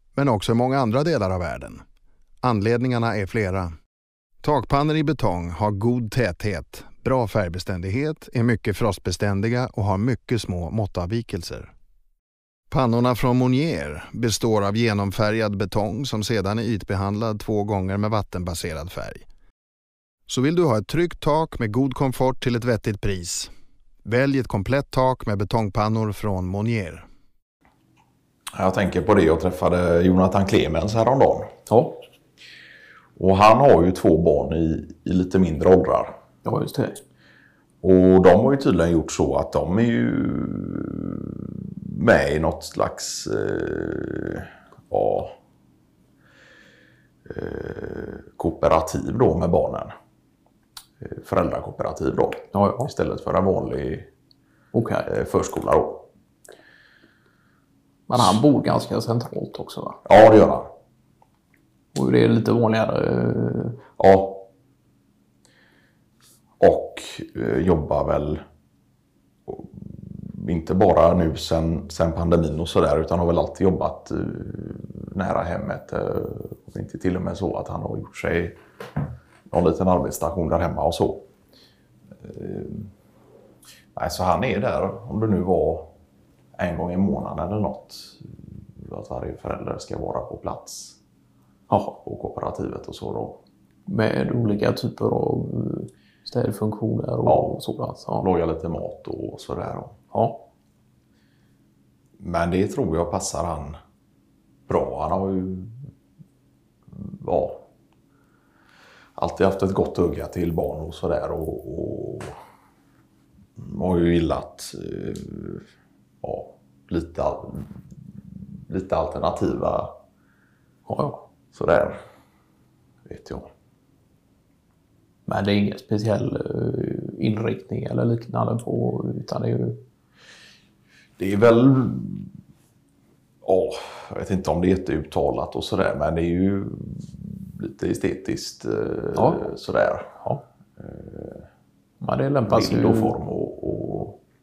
men också i många andra delar av världen. Anledningarna är flera. Takpannor i betong har god täthet, bra färgbeständighet, är mycket frostbeständiga och har mycket små måttavvikelser. Pannorna från Monier består av genomfärgad betong som sedan är ytbehandlad två gånger med vattenbaserad färg. Så vill du ha ett tryggt tak med god komfort till ett vettigt pris. Välj ett komplett tak med betongpannor från Monier. Jag tänker på det, jag träffade Jonathan Clemens häromdagen. Ja, Och han har ju två barn i, i lite mindre åldrar. ja just det. Och de har ju tydligen gjort så att de är ju med i något slags eh, ja, eh, kooperativ då med barnen. Föräldrakooperativ då. Ja, ja. Istället för en vanlig Okej. eh, förskola då. Men han bor ganska centralt också va? Ja, det gör han. Och det är lite vanligare. eh, Ja. Och eh, jobbar väl inte bara nu sen, sen pandemin och sådär utan har väl alltid jobbat nära hemmet. Och inte till och med så att han har gjort sig någon liten arbetsstation där hemma och så. Eh, nej, så han är där om det nu var en gång i månaden eller något. Att varje förälder ska vara på plats Ja, på kooperativet och så då. med olika typer av eh, städfunktioner och Ja. sådant. Ja. laga lite mat och sådär. ja. Men det tror jag passar han bra. Han har ju ja, alltid haft ett gott öga till barn och sådär. Och, och har ju gillat eh, ja, lite, lite alternativa ja, ja. sådär. Vet jag. Men det är ingen speciell eh, inriktning eller liknande på utan det är ju Det är väl... Ja, jag vet inte om det är jätteuttalat och sådär, men det är ju lite estetiskt eh, Ja. sådär. ja. Men det lämpas Bild och form och, och